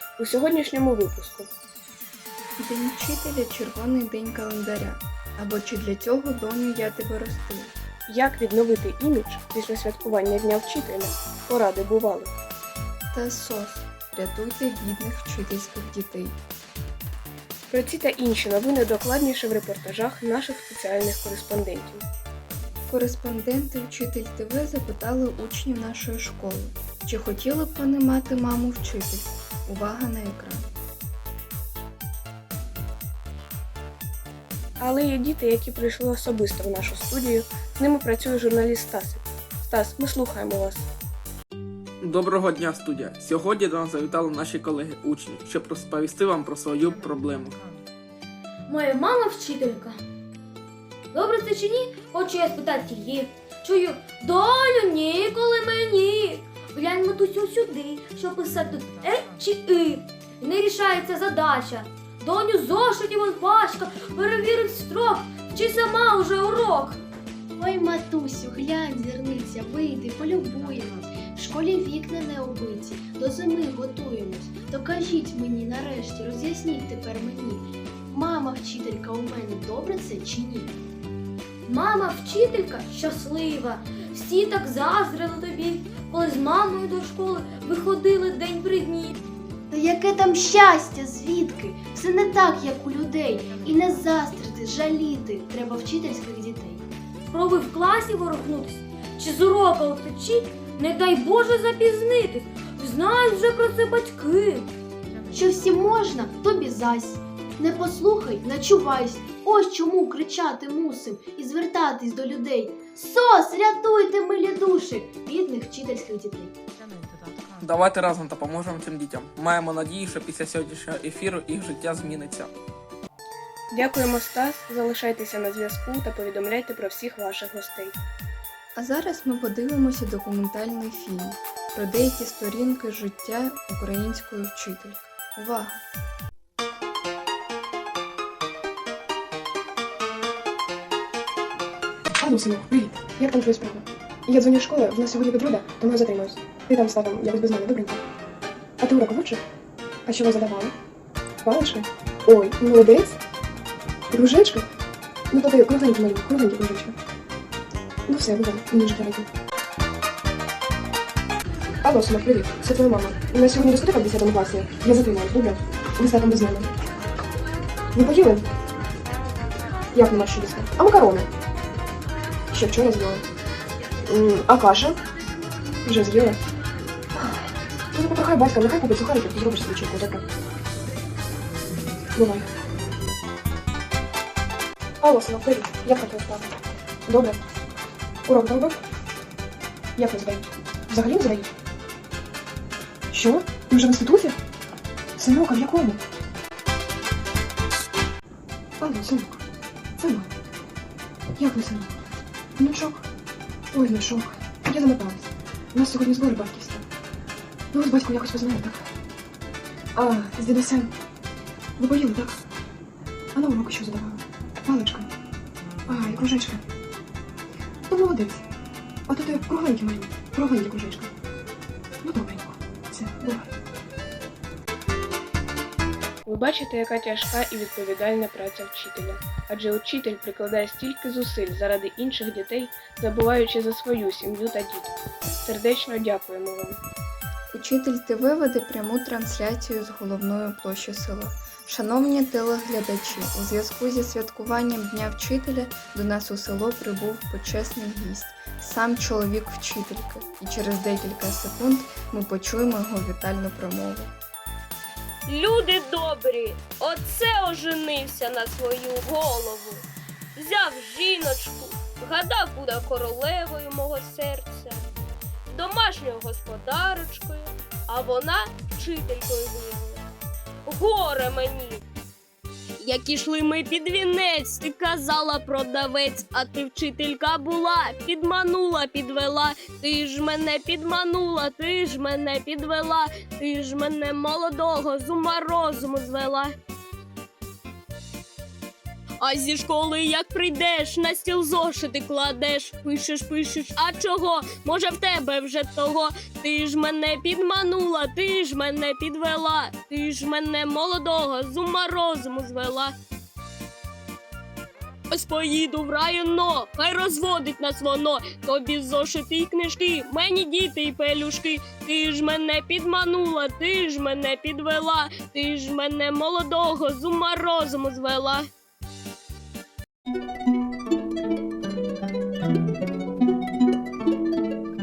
У сьогоднішньому випуску День вчителя червоний день календаря. Або чи для цього доню я тебе ростив? як відновити імідж після святкування Дня вчителя. Поради бували. Та СОС. Рятуйте бідних вчительських дітей. Про ці та інші новини докладніше в репортажах наших спеціальних кореспондентів. Кореспонденти Вчитель ТВ запитали учнів нашої школи, чи хотіли б вони мати маму вчитель. Увага на екран. Але є діти, які прийшли особисто в нашу студію. З ними працює журналіст Стасик. Стас, ми слухаємо вас. Доброго дня, студія! Сьогодні до нас завітали наші колеги учні, щоб розповісти вам про свою проблему. Моя мама вчителька. Добре це чи ні? Хочу я спитати її. Чую, доню, ніколи мені. Глянь матусю сюди, що писати тут е чи и. Не рішається задача. Доню зошитів он пачка, перевірив строк, чи сама уже урок. Ой, матусю, глянь, зірниця, вийди, полюбуємось. В школі вікна не обиті, до зими готуємось. То кажіть мені нарешті, роз'ясніть тепер мені. Мама вчителька у мене добре це чи ні? Мама вчителька щаслива. Всі так заздрили тобі, коли з мамою до школи виходили день при дні. Та яке там щастя, звідки? Все не так, як у людей. І не заздрити, жаліти треба вчительських дітей. Спробуй в класі ворухнутись, чи з урока утечі, не дай Боже запізнитись. Знають вже про це батьки. Що всім можна, тобі зась. Не послухай, начувайся. Ось чому кричати мусим і звертатись до людей. Сос, рятуйте, милі душі, бідних вчительських дітей. Давайте разом допоможемо цим дітям. Маємо надію, що після сьогоднішнього ефіру їх життя зміниться. Дякуємо, Стас. Залишайтеся на зв'язку та повідомляйте про всіх ваших гостей. А зараз ми подивимося документальний фільм про деякі сторінки життя української вчительки. Увага! Алло, синок, привіт. Як там твої справи? Я дзвоню в школи, в нас сьогодні відрода, тому я затримуюсь. Ти там з татом якось без мене, добренько. А ти урок вивчив? А що ви задавали? Палички? Ой, молодець. Кружечки? Ну то ти кругленькі малюй, кругленькі кружечки. Ну все, бувай, мені пора йти. Алло, синок, привіт. Це твоя мама. У нас сьогодні дискотека в 10 класі. Я затримуюсь, добре? Ви з татом без мене. Ви поїли? Як нема що їсти? А макарони? Ще вчора з'їла. А каша? Вже з'їла. Ну, попрохай батька, нехай купить сухарики, ти зробиш свічку, добре? Бувай. Алло, синок, привіт. Як там твоя справа? Добре. Урок зробив? Як не здають? Взагалі не здають? Що? Ти вже в інституті? Синок, а в якому? Алло, синок. Це мама. Як ви, синок? Внучок? Ой, внучок. Я замоталась. У нас сьогодні збори батьківські. Ну, ось батько якось познає, так? А, з дідусем. Ви поїли, так? А на уроки що задавали? Паличка. А, і кружечка. Ну, молодець. А то ти кругленькі маленькі. Кругленькі кружечка. Ну, добренько. Все, бувай. Ви бачите, яка тяжка і відповідальна праця вчителя. Адже учитель прикладає стільки зусиль заради інших дітей, забуваючи за свою сім'ю та діток. Сердечно дякуємо вам. Учитель ТВ веде пряму трансляцію з головної площі села. Шановні телеглядачі, у зв'язку зі святкуванням Дня вчителя до нас у село прибув почесний гість, сам чоловік вчительки, і через декілька секунд ми почуємо його вітальну промову. Люди добрі, оце оженився на свою голову. Взяв жіночку, гадав буде королевою мого серця, домашньою господарочкою, а вона вчителькою виявилася. Горе мені. Як ішли ми під вінець, ти казала продавець, а ти вчителька була, підманула, підвела, ти ж мене підманула, ти ж мене підвела, ти ж мене молодого з ума розуму звела. А зі школи як прийдеш, на стіл зошити кладеш, пишеш, пишеш. А чого? Може в тебе вже того? Ти ж мене підманула, ти ж мене підвела, ти ж мене молодого з ума розуму звела. Ось поїду в районо, хай розводить нас воно. Тобі зошити й книжки, мені діти й пелюшки. Ти ж мене підманула, ти ж мене підвела, ти ж мене молодого з ума розуму звела.